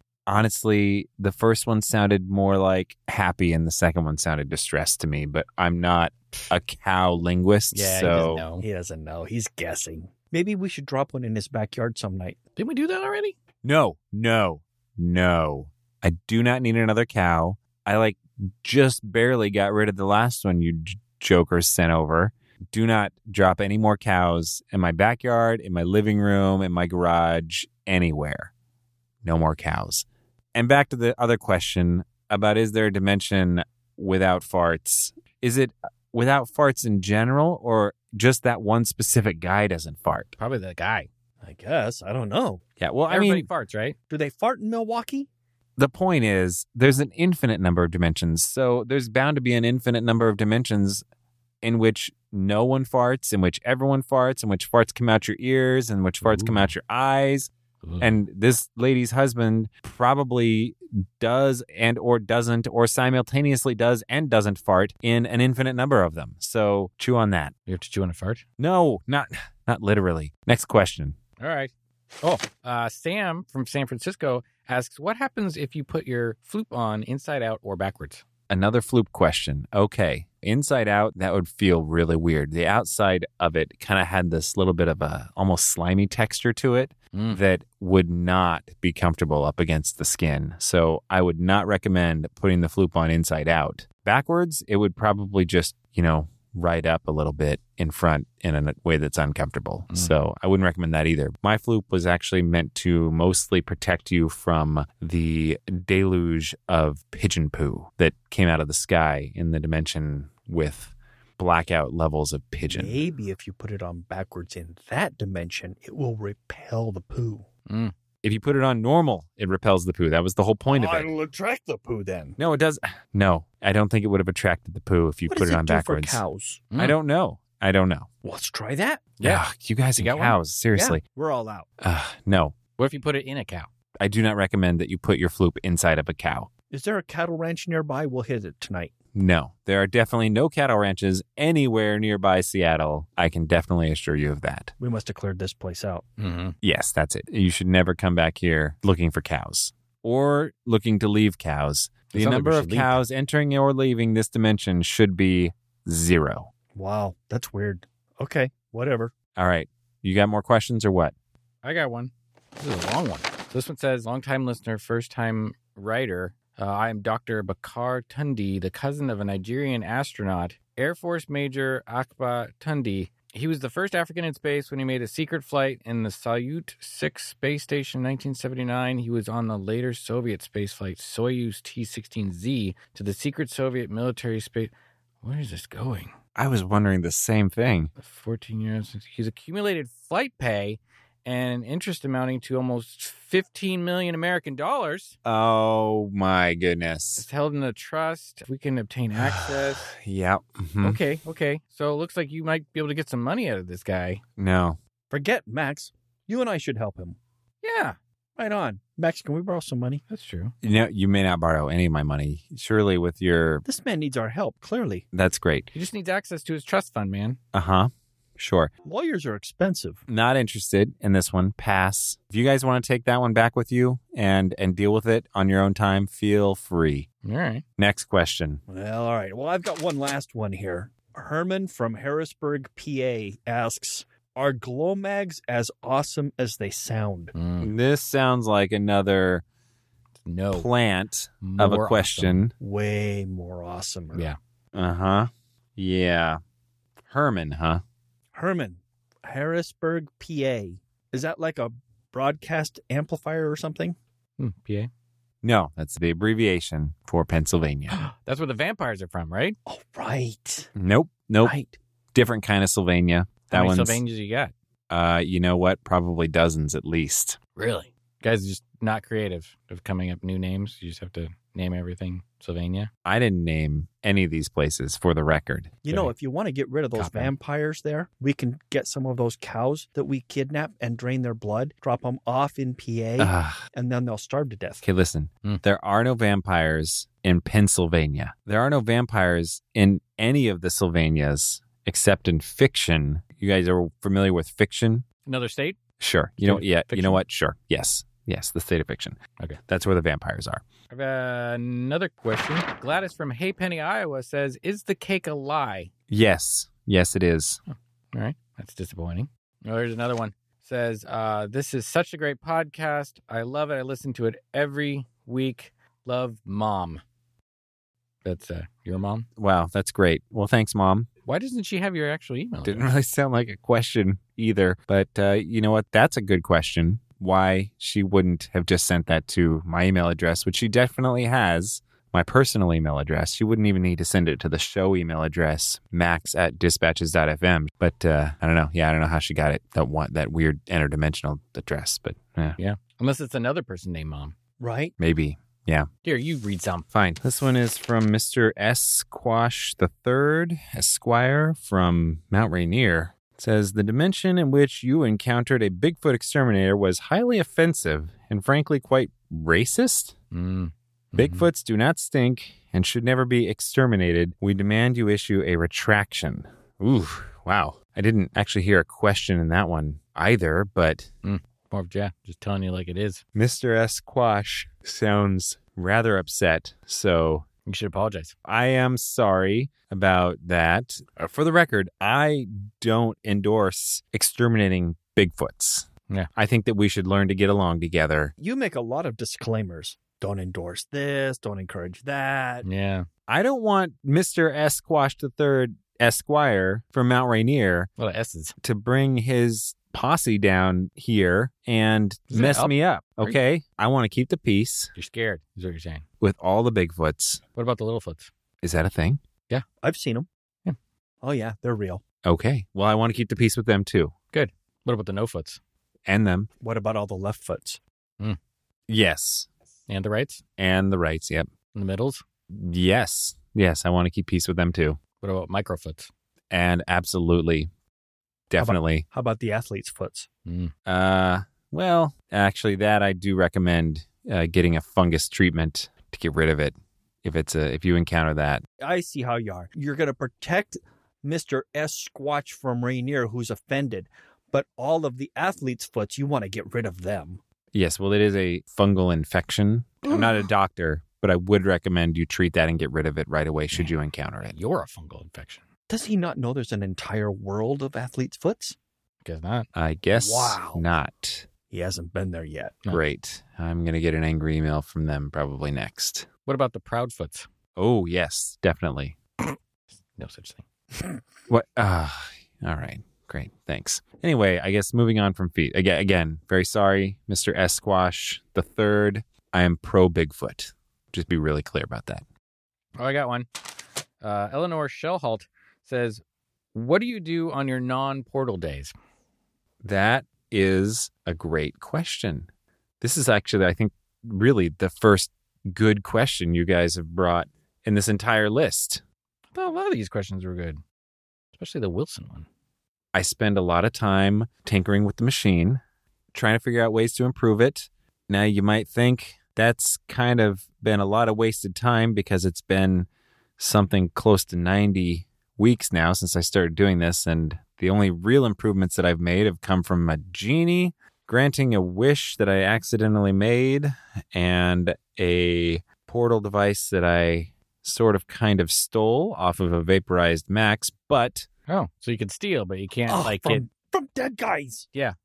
Honestly, the first one sounded more like happy and the second one sounded distressed to me, but I'm not a cow linguist, Yeah. he doesn't so know. He doesn't know. He's guessing. Maybe we should drop one in his backyard some night. Didn't we do that already? No, no, no. I do not need another cow. I like just barely got rid of the last one you j- jokers sent over. Do not drop any more cows in my backyard, in my living room, in my garage, anywhere. No more cows. And back to the other question about is there a dimension without farts? Is it without farts in general or just that one specific guy doesn't fart? Probably the guy. I guess. I don't know. Yeah, well, I Everybody mean, farts, right? Do they fart in Milwaukee? the point is there's an infinite number of dimensions so there's bound to be an infinite number of dimensions in which no one farts in which everyone farts in which farts come out your ears in which farts come Ooh. out your eyes and this lady's husband probably does and or doesn't or simultaneously does and doesn't fart in an infinite number of them so chew on that you have to chew on a fart? no not not literally next question All right. Oh, uh, Sam from San Francisco asks, "What happens if you put your floop on inside out or backwards?" another floop question. Okay. Inside out, that would feel really weird. The outside of it kind of had this little bit of a almost slimy texture to it Mm. that would not be comfortable up against the skin. So I would not recommend putting the floop on inside out. Backwards, it would probably just, you know, ride up a little bit in front in a way that's uncomfortable. Mm. So I wouldn't recommend that either. My floop was actually meant to mostly protect you from the deluge of pigeon poo that came out of the sky in the dimension with blackout levels of pigeon. Maybe if you put it on backwards in that dimension, it will repel the poo. If you put it on normal, it repels the poo. That was the whole point of it. It'll attract the poo then. No, it does. No, I don't think it would have attracted the poo if you What put does it on do backwards. for cows? I don't know. I don't know. Let's try that. Hmm? Yeah. Ugh, you guys You and got one? cows. Seriously. Yeah, we're all out. Ugh, no, What if you put it in a cow? I do not recommend that you put your floop inside of a cow. Is there a cattle ranch nearby? We'll hit it tonight. No, there are definitely no cattle ranches anywhere nearby Seattle. I can definitely assure you of that. We must have cleared this place out. Mm-hmm. Yes, that's it. You should never come back here looking for cows or looking to leave cows. It The sounds like number we of should leave. cows entering or leaving this dimension should be zero. Wow, that's weird. Okay, whatever. All right. You got more questions or what? I got one. This is a long one. This one says, longtime listener, first time writer. Uh, I am Dr. Bakar Tundi, the cousin of a Nigerian astronaut, Air Force Major Akba Tundi. He was the first African in space when he made a secret flight in the Salyut 6 space station in 1979. He was on the later Soviet spaceflight Soyuz T 16Z to the secret Soviet military space. Where is this going? I was wondering the same thing. 14 years. He's accumulated flight pay and an interest amounting to almost 15 million American dollars. Oh my goodness. It's held in a trust. We can obtain access. Yep. mhm. okay, okay. So it looks like you might be able to get some money out of this guy. No. Forget Max. You and I should help him. Yeah, Right on. Max, can we borrow some money? that's true. You know, you may not borrow any of my money. Surely with your This man needs our help, clearly. that's great. He just needs access to his trust fund, man. Uh-huh. Sure. Lawyers are expensive. Not interested in this one. Pass. If you guys want to take that one back with you and and deal with it on your own time, feel free. All right. Next question. Well, all right. Well, I've got one last one here. Herman from Harrisburg, PA asks Are glow mags as awesome as they sound? Mm, This sounds like another no. plant of Oh. More a question. Way more awesome. awesome. Yeah. Uh-huh. Yeah. Herman, huh? Herman, Harrisburg, PA. Is that like a broadcast amplifier or something? Mm, No, that's the abbreviation for Pennsylvania. PA. That's where the vampires are from, right? Oh, right. nope. Nope. Right. different kind of Sylvania. That How many one's, Sylvanias you got? uh, you know what? Probably dozens at least. Really? Guys are just not creative of coming up new names. You just have to name everything Sylvania. I didn't name any of these places for the record. You know, Okay. if you want to get rid of those Copy. vampires there, we can get some of those cows that we kidnap and drain their blood, drop them off in PA, Uh-huh. Ugh. and then they'll starve to death. Okay, listen. Mm. There are no vampires in Pennsylvania. There are no vampires in any of the Sylvanias except in fiction. You guys are familiar with fiction? Another state? Sure. You know, State of yeah. You know fiction? what? Sure. Yes. Yes. The state of fiction. Okay. That's where the vampires are. I've got another question. Gladys from Haypenny, Iowa says, Is the cake a lie? Yes. Yes, it is. All right. That's disappointing. Oh, here's another one. Says, uh, This is such a great podcast. I love it. I listen to it every week. Love mom. That's uh, your mom. Wow. That's great. Well, thanks, mom. Why doesn't she have your actual email? Didn't address? really sound like a question either, but uh, you know what? That's a good question. Why she wouldn't have just sent that to my email address, which she definitely has, my personal email address. She wouldn't even need to send it to the show email address, max at dispatches.fm. But uh, I don't know. Yeah, I don't know how she got it, that one, that weird interdimensional address, but eh, Unless it's another person named mom. Right? maybe. Here, you read some. Fine. This one is from Mr. Esquash the Third, Esquire from Mount Rainier. It says the dimension in which you encountered a Bigfoot exterminator was highly offensive and frankly quite racist. Mm. Bigfoots do not stink and should never be exterminated. We demand you issue a retraction. Ooh, wow. I didn't actually hear a question in that one either, but More of yeah, just telling you like it is. Mr. Esquash sounds rather upset. So You should apologize. I am sorry about that. Uh, For the record, I don't endorse exterminating Bigfoots. Yeah. I think that we should learn to get along together. You make a lot of disclaimers. Don't endorse this, don't encourage that. Yeah. I don't want Mr. Esquash III Esquire from Mount Rainier A lot of S's. to bring his posse down here and Is it mess up? me up. Are you- Okay. I want to keep the peace You're scared, is what you're saying. with all the Bigfoots. What about the Littlefoots? Is that a thing? I've seen them. Yeah. Oh, yeah, they're real. Okay. Well, I want to keep the peace with them too, What about the no foots and them. What about all the left foots? Yes, and the rights and the rights. Yep. and the middles? Yes, yes. I want to keep peace with them too, What about microfoots? and absolutely, How about- definitely. How about the athlete's foots? Hmm, Uh, well, actually, that I do recommend uh, getting a fungus treatment to get rid of it if it's a if you encounter that. I see how you are. You're going to protect Mr. S. Squatch from Rainier, who's offended, but all of the athlete's foots, you want to get rid of them. Yes, well, it is a fungal infection. I'm not a doctor, but I would recommend you treat that and get rid of it right away should you encounter it. You're a fungal infection. Does he not know there's an entire world of athlete's foots? Guess not. I guess Wow. not. He hasn't been there yet. No. Great. I'm going to get an angry email from them probably next. What about the proud foots? Oh, yes, definitely. No such thing. What? Uh, all right. Great. Thanks. Anyway, I guess moving on from feet. Again, again very sorry, Mr. Esquash the third. I am pro Bigfoot. Just be really clear about that. Oh, I got one. Uh, Eleanor Shellhalt says, "What do you do on your non-portal days?" That is a great question. This is actually, I think, really the first good question you guys have brought in this entire list. I thought a lot of these questions were good, especially the Wilson one. I spend a lot of time tinkering with the machine, trying to figure out ways to improve it. Now, you might think that's kind of been a lot of wasted time because it's been something close to 90 weeks now since I started doing this. And the only real improvements that I've made have come from a genie granting a wish that I accidentally made and a portal device that I sort of kind of stole off of a vaporized Max. But Oh, so you can steal, but you can't Oh, like from, get, from dead guys.